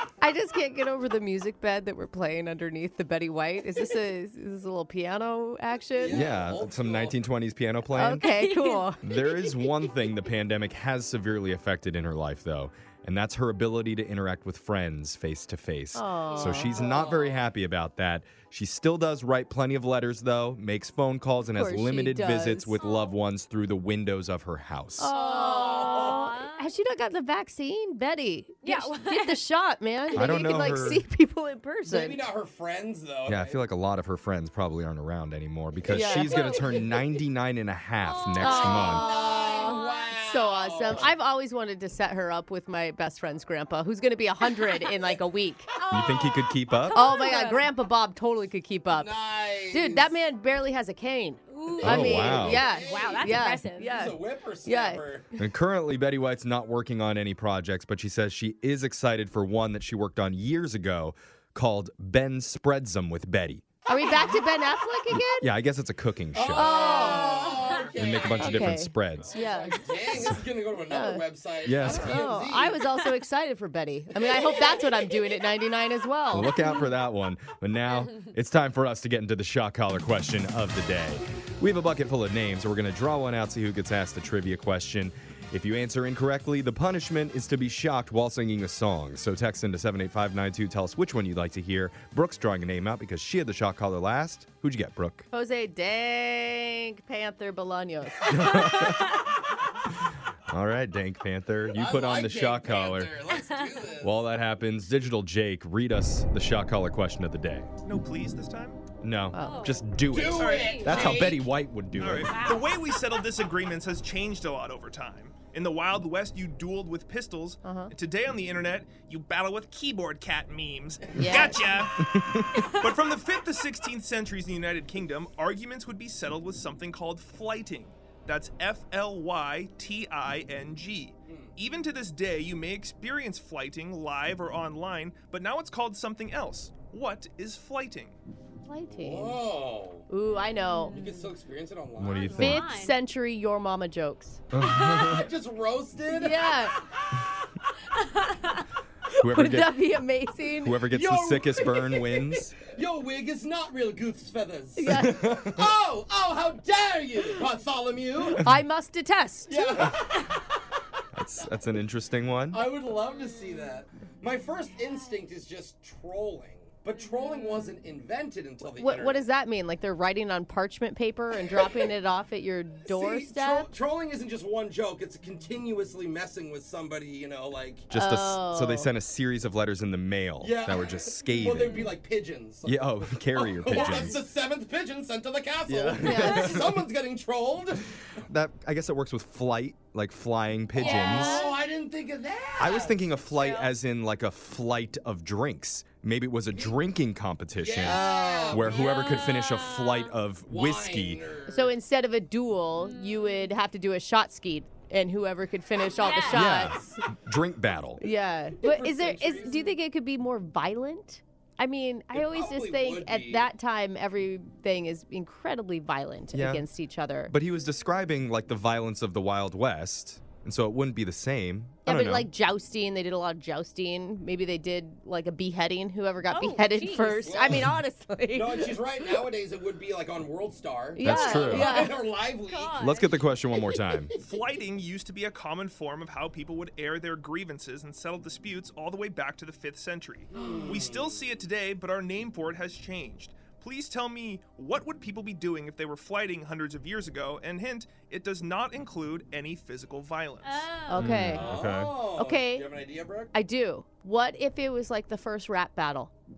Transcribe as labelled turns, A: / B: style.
A: I just can't get over the music bed that we're playing underneath the Betty White. Is this a, is this a little piano action?
B: Yeah,
C: old
B: some
C: school.
B: 1920s piano playing.
A: Okay, cool.
B: There is one thing the pandemic has severely affected in her life, though, and that's her ability to interact with friends face to face. So she's not
A: Oh.
B: very happy about that. She still does write plenty of letters, though, makes phone calls, and has
A: course she
B: limited visits
A: does.
B: with loved ones through the windows of her house.
A: Oh, has she not gotten the vaccine, Betty? Get,
D: Yeah.
A: get the shot, man. Maybe
B: don't
A: you
B: know
A: can like
B: her-
A: see people in
C: Maybe
A: person.
C: not her friends, though.
B: Yeah, I feel like a lot of her friends probably aren't around anymore because
A: Yeah.
B: she's going to turn 99 and a half next month.
C: Oh, wow.
A: So awesome. I've always wanted to set her up with my best friend's grandpa, who's going to be 100 in like a week.
B: You think he could keep up?
A: Oh my God, Grandpa Bob totally could keep up.
C: Nice.
A: Dude, that man barely has a cane.
D: Ooh.
A: I
B: Oh,
A: mean,
B: wow.
A: yeah.
D: Wow, that's
A: yeah,
D: impressive.
A: Yeah.
C: He's a whippersnapper.
B: And currently, Betty White's not working on any projects, but she says she is excited for one that she worked on years ago called Ben Spreads 'em with Betty.
A: Are we back to Ben Affleck again?
B: Yeah, I guess it's a cooking show.
C: Oh, okay.
B: They make a bunch of different
A: Okay.
B: spreads.
A: Yeah.
C: Dang, this is gonna go to another website.
B: Yes.
C: Not
A: Oh,
C: TMZ.
A: I was also excited for Betty. I mean, I hope that's what I'm doing at 99 as well.
B: Look out for that one. But now it's time for us to get into the shot collar question of the day. We have a bucket full of names. We're going to draw one out, see who gets asked the trivia question. If you answer incorrectly, the punishment is to be shocked while singing a song. So text into 78592. Tell us which one you'd like to hear. Brooke's drawing a name out because she had the shot collar last. Who'd you get, Brooke?
A: Jose Dank Panther Bolaños.
B: All right, Dank Panther. You
C: I
B: put on
C: like
B: the
C: Dave
B: shot collar.
C: Panther. Let's do this.
B: While that happens, Digital Jake, read us the shot collar question of the day.
E: No, please this time.
B: No, just do it.
C: do it.
B: That's how
C: Jake.
B: Betty White would do
E: All
B: it.
E: right. The way we settle disagreements has changed a lot over time. In the Wild West, you dueled with pistols. And Today on the internet, you battle with keyboard cat memes.
A: Yeah.
E: Gotcha! but from the 5th to 16th centuries in the United Kingdom, arguments would be settled with something called flighting. That's F L Y T I N G. Even to this day, you may experience flighting live or online, but now it's called something else. What is flighting?
A: Lighting.
C: Oh,
A: Ooh, I know.
C: you can still experience it online.
B: What do you think?
A: Fifth century your mama jokes.
C: Just roasted.
A: Yeah.
B: Whoever,
A: Would
B: get-
A: that be amazing?
B: whoever gets the
C: Yo.
B: sickest burn wins.
C: Your wig is not real goose feathers.
A: Yeah.
C: Oh, oh, how dare you, Bartholomew!
A: I must detest.
C: Yeah,
B: That's, that's an interesting one.
C: I would love to see that. My first instinct is just trolling, but trolling wasn't invented until the
A: What,
C: internet.
A: what does that mean? Like they're writing on parchment paper and dropping it off at your
C: See, tro-
A: doorstep?
C: trolling isn't just one joke; it's continuously messing with somebody. You know, like
B: Just a s so they
A: Oh.
B: sent a series of letters in the mail
C: yeah,
B: that were just
C: Well, they'd be
B: scathing.
C: like pigeons.
B: yeah, oh, carrier
C: Well, that's
B: pigeons.
C: the seventh pigeon sent to the castle.
B: Yeah.
A: Yeah.
C: Someone's getting trolled.
B: That I guess it works with flight, like flying pigeons.
C: Oh, I didn't think of that.
B: I was thinking of flight as in like a flight of drinks. Maybe it was a drinking competition
C: Yeah.
B: where whoever could finish a flight of whiskey.
C: Wine or-
A: So instead of a duel, you would have to do a shot ski, and whoever could finish all the
B: Yeah.
A: shots.
B: Drink battle.
A: Yeah. But is there is
C: centuries.
A: do you think it could be more violent? I mean, I
C: It
A: always just
C: probably
A: think
C: would
A: at
C: be.
A: that time everything is incredibly violent
B: Yeah.
A: against each other.
B: But he was describing like the violence of the Wild West, and so it wouldn't be the same. I
A: yeah,
B: don't
A: but
B: know.
A: like jousting, they did a lot of jousting. Maybe they did like a beheading, whoever got
D: Oh,
A: beheaded
D: geez.
A: first. I mean, honestly.
C: No, and she's right. Nowadays, it would be like on World Star.
A: yeah,
B: That's true.
A: Yeah.
C: or Live Leak.
B: Let's get the question one more time.
E: Flighting used to be a common form of how people would air their grievances and settle disputes all the way back to the 5th century. We still see it today, but our name for it has changed. Please tell me what would people be doing if they were flighting hundreds of years ago? And hint, it does not include any physical violence.
D: Oh.
B: Mm.
A: Okay.
B: Okay.
C: Oh,
A: Okay.
C: Do you have an idea, Brooke?
A: I do. What if it was like the first rap battle?